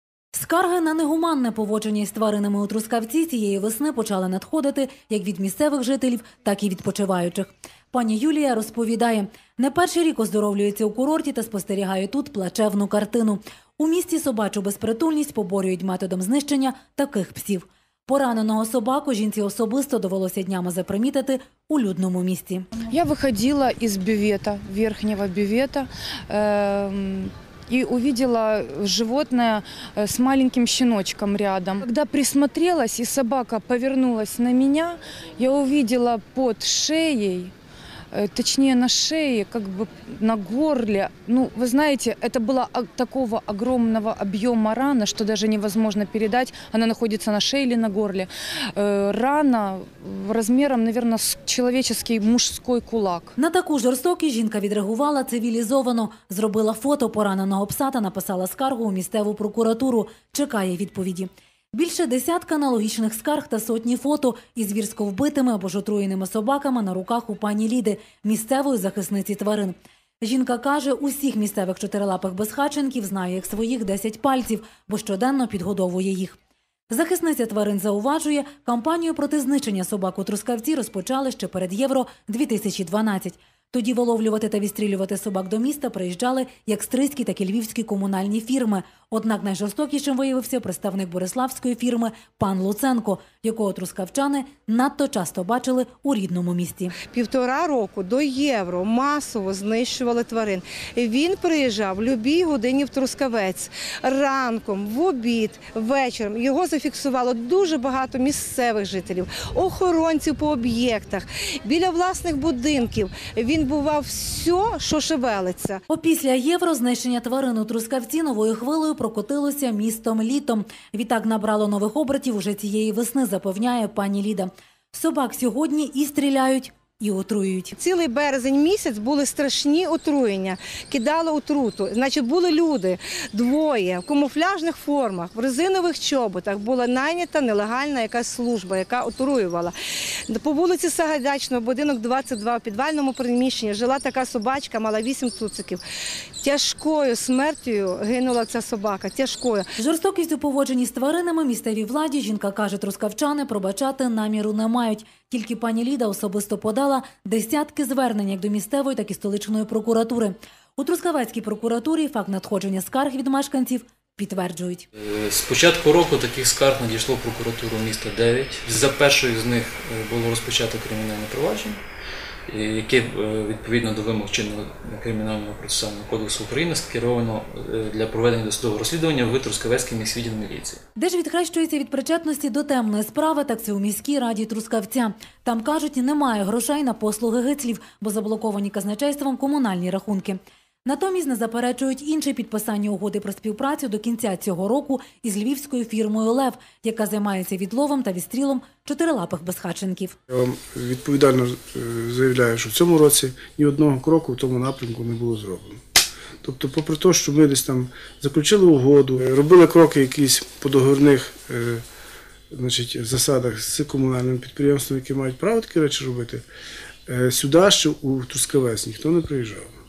Скарги на негуманне поводження із тваринами у Трускавці цієї весни почали надходити як від місцевих жителів, так і відпочиваючих. Пані Юлія розповідає, не перший рік оздоровлюється у курорті та спостерігає тут плачевну картину. У місті собачу безпритульність поборюють методом знищення таких псів. Пораненого собаку жінці особисто довелося днями запримітити у людному місці. Я выходила из бювета, верхнего бювета, эм, и увидела животное э, с маленьким щеночком рядом. Когда присмотрелась и собака повернулась на меня, я увидела под шеей, Э, точнее на шее, как бы на горле. Ну, вы знаете, это было такого огромного объема рана, что даже невозможно передать. Она находится на шее или на горле. Э, рана э, размером, наверное, с человеческий мужской кулак. На таку жорстокість жінка відреагувала цивілізовано. Зробила фото пораненого пса та написала скаргу у місцеву прокуратуру. Чекає відповіді. Більше десятка аналогічних скарг та сотні фото із звірсько вбитими або ж отруєними собаками на руках у пані Ліди, місцевої захисниці тварин. Жінка каже, усіх місцевих чотирилапих безхатченків знає як своїх 10 пальців, бо щоденно підгодовує їх. Захисниця тварин зауважує, кампанію проти знищення собак у Трускавці розпочали ще перед Євро 2012. Тоді виловлювати та відстрілювати собак до міста приїжджали як стрийські, так і львівські комунальні фірми. Однак найжорстокішим виявився представник бориславської фірми пан Луценко, якого трускавчани надто часто бачили у рідному місті. півтора року до євро масово знищували тварин. Він приїжджав в любій годині в Трускавець ранком, в обід, вечором. Його зафіксувало дуже багато місцевих жителів, охоронців по об'єктах, біля власних будинків. Він бував все, що шевелиться. Опісля євро знищення тварин у Трускавці новою хвилею прокотилося містом літом. Відтак набрало нових обертів уже цієї весни, запевняє пані Ліда. Собак сьогодні і стріляють, і отруюють. Цілий березень місяць були страшні отруєння, кидало отруту. Значить, були люди двоє в камуфляжних формах, в резинових чоботах. Була найнята нелегальна якась служба, яка отруювала. По вулиці Сагайдачного, будинок 22, в підвальному приміщенні жила така собачка, мала 8 цуциків. Тяжкою смертю гинула ця собака. Тяжкою. Жорстокість у поводженні з тваринами місцевій владі, жінка каже, трускавчани пробачати наміру не мають. Тільки пані Ліда особисто подала десятки звернень як до місцевої, так і столичної прокуратури. У Трускавецькій прокуратурі факт надходження скарг від мешканців підтверджують. Е, З початку року таких скарг надійшло в прокуратуру міста 9. За першою з них е, було розпочато кримінальне провадження, яке відповідно до вимог чинного кримінального процесуального кодексу України скеровано е, для проведення досудового розслідування в Трускавецький міськвідділ міліції. Де ж відхрещується від причетності до темної справи, так це у міській раді Трускавця. Там кажуть, немає грошей на послуги гицлів, бо заблоковані казначейством комунальні рахунки. Натомість не заперечують інше підписання угоди про співпрацю до кінця цього року із львівською фірмою Лев, яка займається відловом та відстрілом чотирилапих безхатченків. Я вам відповідально е, заявляю, що в цьому році ні одного кроку в тому напрямку не було зроблено. Тобто, попри те, що ми десь там заключили угоду, е, робили кроки якісь по договірних е, значить, засадах з комунальним підприємством, які мають право такі речі робити, сюди ще у Трускавець ніхто не приїжджав.